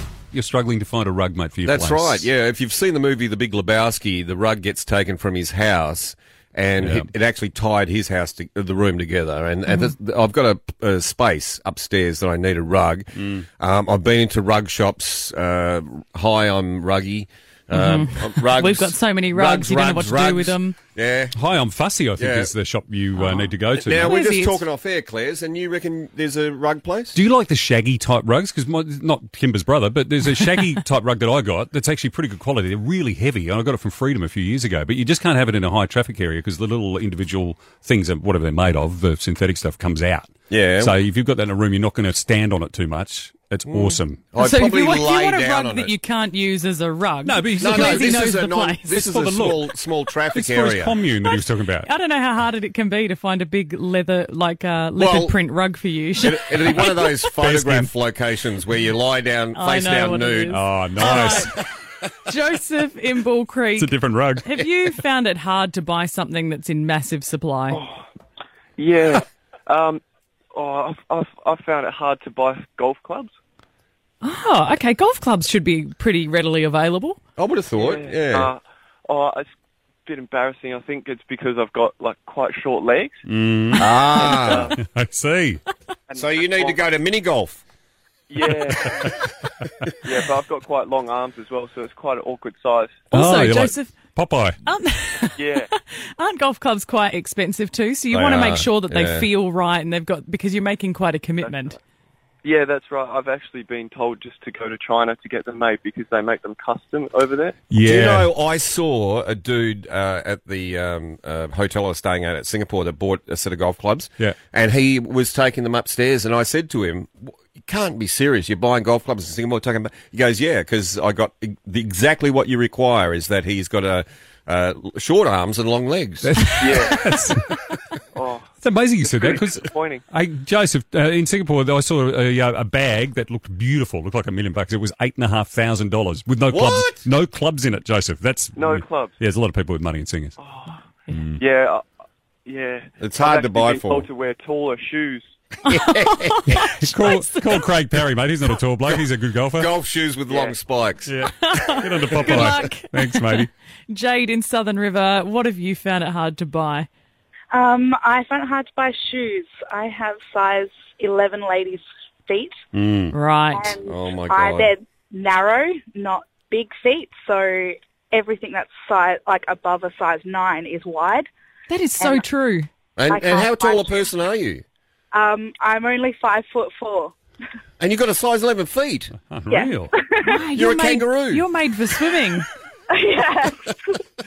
You're struggling to find a rug, mate, for your That's place. right. Yeah, if you've seen the movie The Big Lebowski, the rug gets taken from his house, and it, it actually tied his house to, the room together. And, and Mm-hmm. this, I've got a, a space upstairs that I need a rug. Mm. Um, I've been into rug shops. Uh, hi, I'm Ruggy. Um, rugs, Mm-hmm. We've got so many rugs, you don't know what to do with them. Yeah. Hi, I'm Fussy, I think Yeah. Uh-huh. is the shop you uh, need to go to. Now we're Lizzie, just it's- talking off air, Claire's, and you reckon there's a rug place? Do you like the shaggy type rugs? Because not Kimber's brother, but there's a shaggy type rug that I got that's actually pretty good quality. They're really heavy, and I got it from Freedom a few years ago. But you just can't have it in a high traffic area because the little individual things, that- whatever they're made of, the synthetic stuff comes out. Yeah. Mm. So if you've got that in a room, you're not going to stand on it too much. It's awesome. I'd so if probably you want, if you lay want a down rug on that it. you can't use as a rug, No, but he's no, looking- no, Lizzie this knows is a the non, place. this is for a the look. small small traffic It's for his area. Oh, commune that he was talking about. I don't know how hard it can be to find a big leather, like uh, leopard Well- print rug for you. It, it'll be one of those photograph skin. locations where you lie down, I face know down what it nude. is. Oh, nice. Joseph in Bull Creek, It's a different rug. have you found it hard to buy something that's in massive supply? Yeah. um, oh, I've, I've, I've found it hard to buy golf clubs. Oh, okay. Golf clubs should be pretty readily available. I would have thought, yeah. Uh-huh. Uh, oh, it's a bit embarrassing. I think it's because I've got like quite short legs. ah, I see. And so you need to go to mini golf. Yeah. yeah, but I've got quite long arms as well, so it's quite an awkward size. Also, Oh, you're like Joseph, Popeye. Yeah. aren't golf clubs quite expensive too? So you They want to are, make sure that yeah. they feel right and they've got because you're making quite a commitment. Yeah, that's right. I've actually been told just to go to China to get them made because they make them custom over there. yeah. Do you know, I saw a dude uh, at the um, uh, hotel I was staying at at Singapore that bought a set of golf clubs. Yeah. And he was taking them upstairs, and I said to him, "W- You can't be serious. You're buying golf clubs in Singapore, taking them. back." He goes, Yeah, because I got e- the- exactly what you require is that he's got a. Uh, short arms and long legs. Yeah. It's amazing you said that because disappointing. I, Joseph, uh, in Singapore, I saw a, uh, a bag that looked beautiful, looked like a million bucks. It was eight and a half thousand dollars with no What? clubs, no clubs in it. Joseph, that's No clubs. Yeah, there's a lot of people with money in singers. Oh, Yeah. I- Yeah. It's hard I've to actually buy been for. told to wear taller shoes. call, call Craig Perry, mate. He's not a tall bloke. He's a good golfer. golf shoes with long spikes. Yeah, get on to Popeye. luck. Thanks, matey. Jade in Southern River, what have you found it hard to buy? Um, I find it hard to buy shoes. I have size 11 ladies' feet. Hmm. Right. And Oh, my I, God. they're narrow, not big feet. So everything that's size, like above a size 9 is wide. That is so true. And, I and how can't tall a find- person are you? Um, I'm only 5 foot 4. And you've got a size 11 feet. Unreal. Wow, a made- kangaroo. You're made for swimming. yeah.